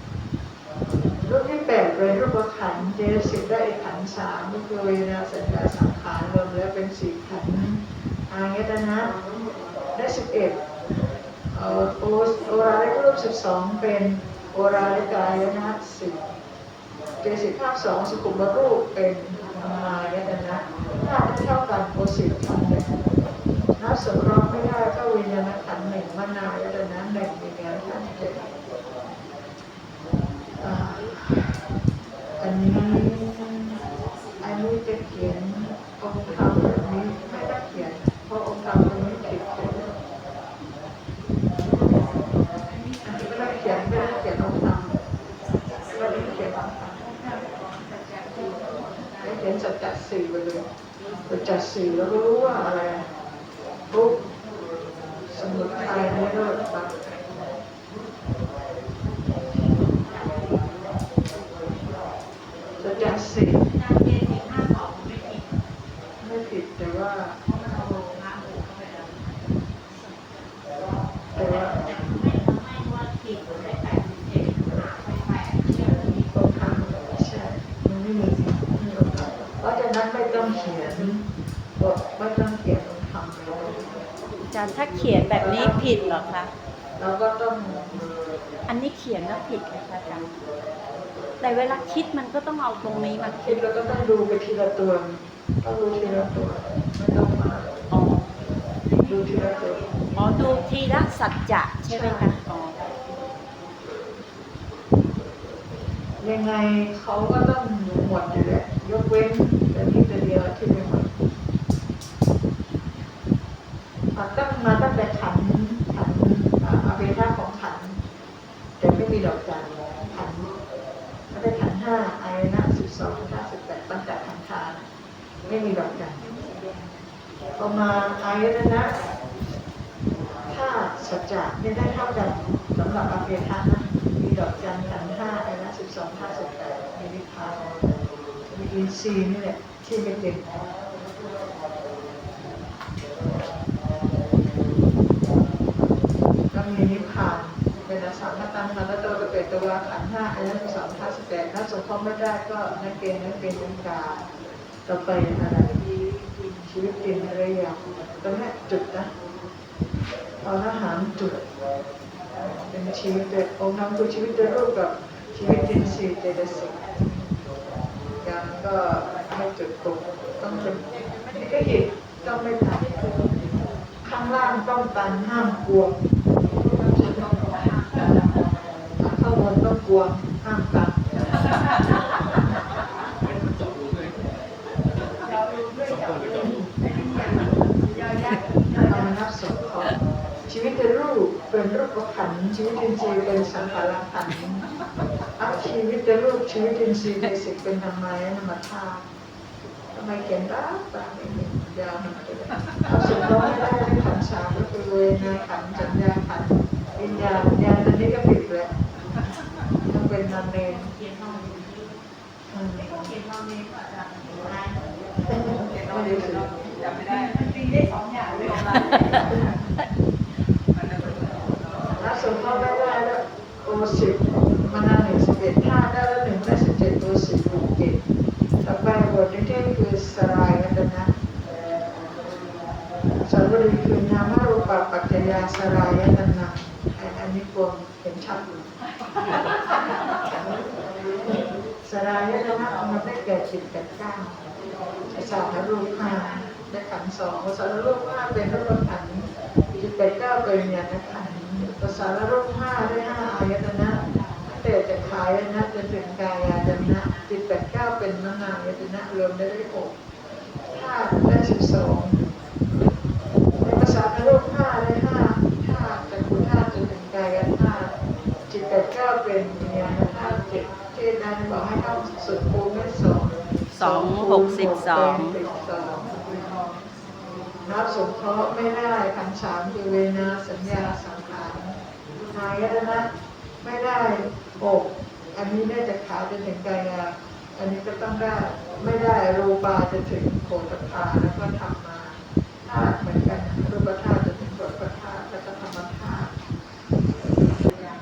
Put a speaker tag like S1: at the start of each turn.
S1: รูปที่แปดเป็นรูปขันธ์เจสิบได้อีกขันธ์ สามก็คือเวทนาสัญญาสังขารรวมแล้วเป็นสี่ขันธ์อายตนะได้สิบเอ็ดเอ่อโอโอราลิกรูปสิบสองเป็นโอราลิกายนะสิบเจสิบภาคสองสุขุมรูปเป็นธรรมายตนะถ้าเท่ากันโอสิบทำเลยนับสมรองไม่ได้ก็วิญญาณขันธ์หนึ่งมนายตนะหนึ่งวิญญาณขันธ์เจ็ด อ่าอันนี้อันนี้จะเขียนองค์ธรรมแบบนี้ไม่ได้เขียนเพราะองค์ธรรมตรงนี้ผิดเลยอันนี้ไม่ได้เขียนไม่ได้เขียนองค์ธรรมไม่ได้เขียนองค์ธรรมได้เขียนสัจจะสี่ไปเลยสัจจะสี่แล้วก็ รู้ว่าอะไรรูปสมุทัยนิโรธมรรคสัจจะสี่ไม่ผิดแต่ว่าแต่ว่าองค์ธรรมใช่มันไม่มีไม่มีองค์ธรรมเพราะฉะนั้นไม่ต้องเขียนบทไม่ต้องเขียนองค์ธรรมเลย
S2: อา จารย์ถ้าเขียนแบบนี้ผิดเหรอคะ
S1: เราก็ต้อง
S2: อันนี้เขียนแล้วผิดนะคะอาจารย์แต่เวลาคิดมันก็ต้องเอาตรงนี้มา
S1: คิ
S2: คิ
S1: ด
S2: ด
S1: เราก็ต้องดูไปทีละตัวต้องดูทีละตัวไม่ต้องมา
S2: อ๋อ
S1: ดูทีละตัว
S2: อ๋อดูทีละสัจจะใช่ไหมคะอ๋อ
S1: ยังไงเขาก็ต้องหมดอยู่แล้วยกเว้นแต่นี่แต่เดียวที่ไม่หมดอะตั้ง มาตั้งแต่ขันขันอาอาเวทาของขันแต่ไม่มีดอกจันขันไม่ได้ขันห้าอายนะสิบสองห้าสิบแปดตั้งแต่ขันธานไม่มีดอกจันพอมาอายนะถ้าสัจจะไม่ได้เท่ากันสำหรับอาเวทานะมีดอกจันขันห้าอายนะสิบสองห้าสิบแปดมีนิพพานมีอินทรีย์นี่แหละที่ไม่เด่นก็มีนิพพานเป็น อสังขตันันตโตกเปตตวาขันห้าอายนะสิบสองห้าสิบแปดถ้าสงเคราะห์ไม่ได้ก็นักเกณฑ์นักเกณฑ์นักกาต่อไปอะไรชีวิตจริงอะไรอย่างตรงนี้จุดนะเอาอาหารจุด เป็นชีวิตเด็กองค์ธรรมคือชีวิตโดยรูปกับชีวิตจินทรีย์เจตสิกยังก็ไม่จุดตกต้องเป็นนี่ก็หิตต้องไม่ตัดข้างล่างต้องตันห้ามกลัวข้างบนต้องก ลัวห้ามตันธรรมนับสงเคราะห์ชีวิตเป็นรูปเป็นรูปขันชีวิตจินทรีเป็นสังขารขันอัพชีวิตเป็นรูปชีวิตจินทรีย์เบสิกเป็นธรรมายนามธาตุทำไมเขียนบ้าบ้าไม่เห็นยาวมันจะเอาสุดร้อยได้ขันสามก็คือเวนาขันธ์สัญญาขันวิญญาณวิญญาณตอนนี้ก็ผิดแล้ว นันเองอืมไม่ได้สิ
S3: ตีได้สองอย่างเลย
S1: แล้วส่วนพ่อไม่ได้แล้วโอสิบมานาหนึ่งสิบเอ็ดท่าได้แล้วหนึ่งได้สิบเจ็ดตัวสิบบวกเจ็ดต่อไปบทนี้ที่คือสลายกันนะสรุปคือนามารูปปัจจยาสลายกันนะอันนี้กลมเห็นชัดอยู่ สลายกันนะมันได้แก่จิตแก่เก้าวสารรูปห้าได้ขันสองสารรูปห้าเป็นพรูปขันธ์จิตแก่ก้าเป็นญาณขันภาษารรูปห้าได้ห้าอายตนะแต่จะขายนะจนถึงกายายตนะจิตแปดเก้าเป็นมนายตนะรวมได้ได้หกธาได้สิบสองในภาษานรูปห้าได้ห้าธาตุแต่คุณธาจนถึงกายธาตุจิตแปดเก้าเป็น เจ็ดเทศนั้นบอกให้เข้าสุดภูมิด้สอง
S2: สองหกสิบสอง
S1: นับสงเคราะห์ไม่ได้ขันสามคือเวนาสัญญาสังขารหายแล้วนะไม่ได้หกอันนี้ได้จากขาจนถึงกายาอันนี้ก็ต้องได้ไม่ได้รูปาจะถึงโผฏฐาแล้วก็ทำมาธาตุเหมือนกันรูปธาตุ